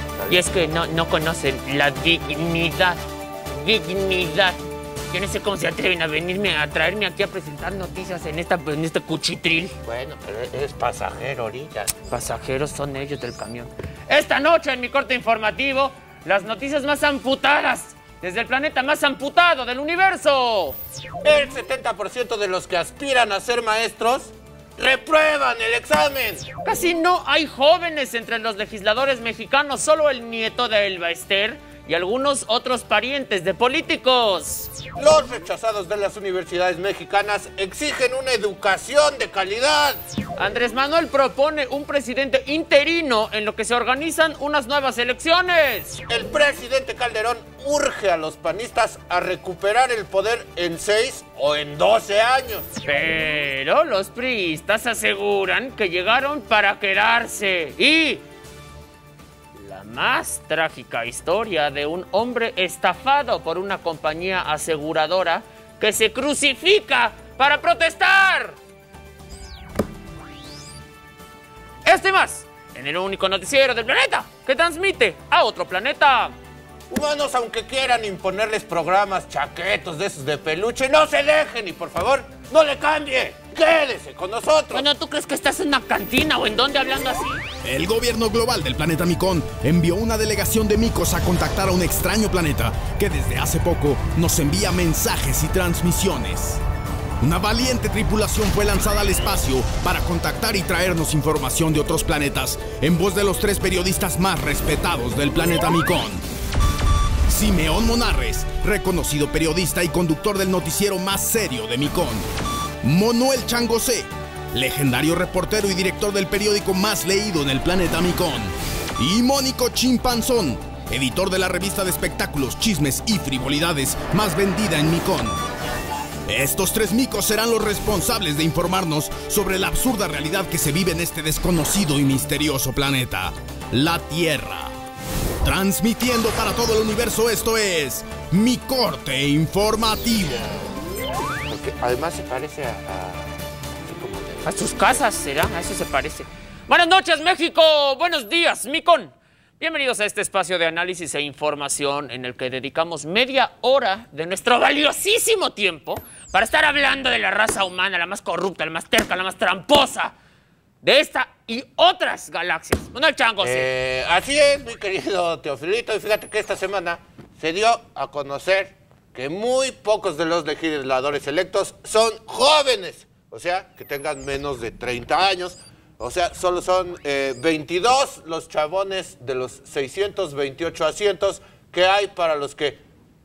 Y es que no, no conocen la dignidad. Dignidad. Yo no sé cómo se atreven a venirme a traerme aquí a presentar noticias en esta en este cuchitril. Bueno, pero es pasajero ahorita. Pasajeros son ellos del camión. Esta noche en mi corte informativo, las noticias más amputadas desde el planeta más amputado del universo. El 70% de los que aspiran a ser maestros reprueban el examen. Casi no hay jóvenes entre los legisladores mexicanos, solo el nieto de Elba Ester y algunos otros parientes de políticos. Los rechazados de las universidades mexicanas exigen una educación de calidad. Andrés Manuel propone un presidente interino en lo que se organizan unas nuevas elecciones. El presidente Calderón urge a los panistas a recuperar el poder en 6 o en 12 años. Pero los priistas aseguran que llegaron para quedarse y más trágica historia de un hombre estafado por una compañía aseguradora que se crucifica para protestar. Este más en el único noticiero del planeta que transmite a otro planeta. Humanos, aunque quieran imponerles programas chaquetos de esos de peluche, no se dejen y por favor, no le cambie. Quédese con nosotros. Bueno, ¿tú crees que estás en una cantina o en dónde hablando así? El gobierno global del planeta Micón envió una delegación de micos a contactar a un extraño planeta que desde hace poco nos envía mensajes y transmisiones. Una valiente tripulación fue lanzada al espacio para contactar y traernos información de otros planetas en voz de los tres periodistas más respetados del planeta Micón. Simeón Monarres, reconocido periodista y conductor del noticiero más serio de Micón. Manuel Changosé, legendario reportero y director del periódico más leído en el planeta Micón. Y Mónico Chimpanzón, editor de la revista de espectáculos, chismes y frivolidades más vendida en Micón. Estos tres micos serán los responsables de informarnos sobre la absurda realidad que se vive en este desconocido y misterioso planeta, la Tierra. Transmitiendo para todo el universo esto es Mi Corte Informativo. Además se parece a... a- A sus casas será, a eso se parece. Buenas noches, México. Buenos días, Micón. Bienvenidos a este espacio de análisis e información en el que dedicamos media hora de nuestro valiosísimo tiempo para estar hablando de la raza humana, la más corrupta, la más terca, la más tramposa de esta y otras galaxias. Bueno, el chango, sí. Eh, así es, mi querido Teofilito. Y fíjate que esta semana se dio a conocer que muy pocos de los legisladores electos son jóvenes. O sea, que tengan menos de 30 años. O sea, solo son eh, 22 los chabones de los 628 asientos que hay para los que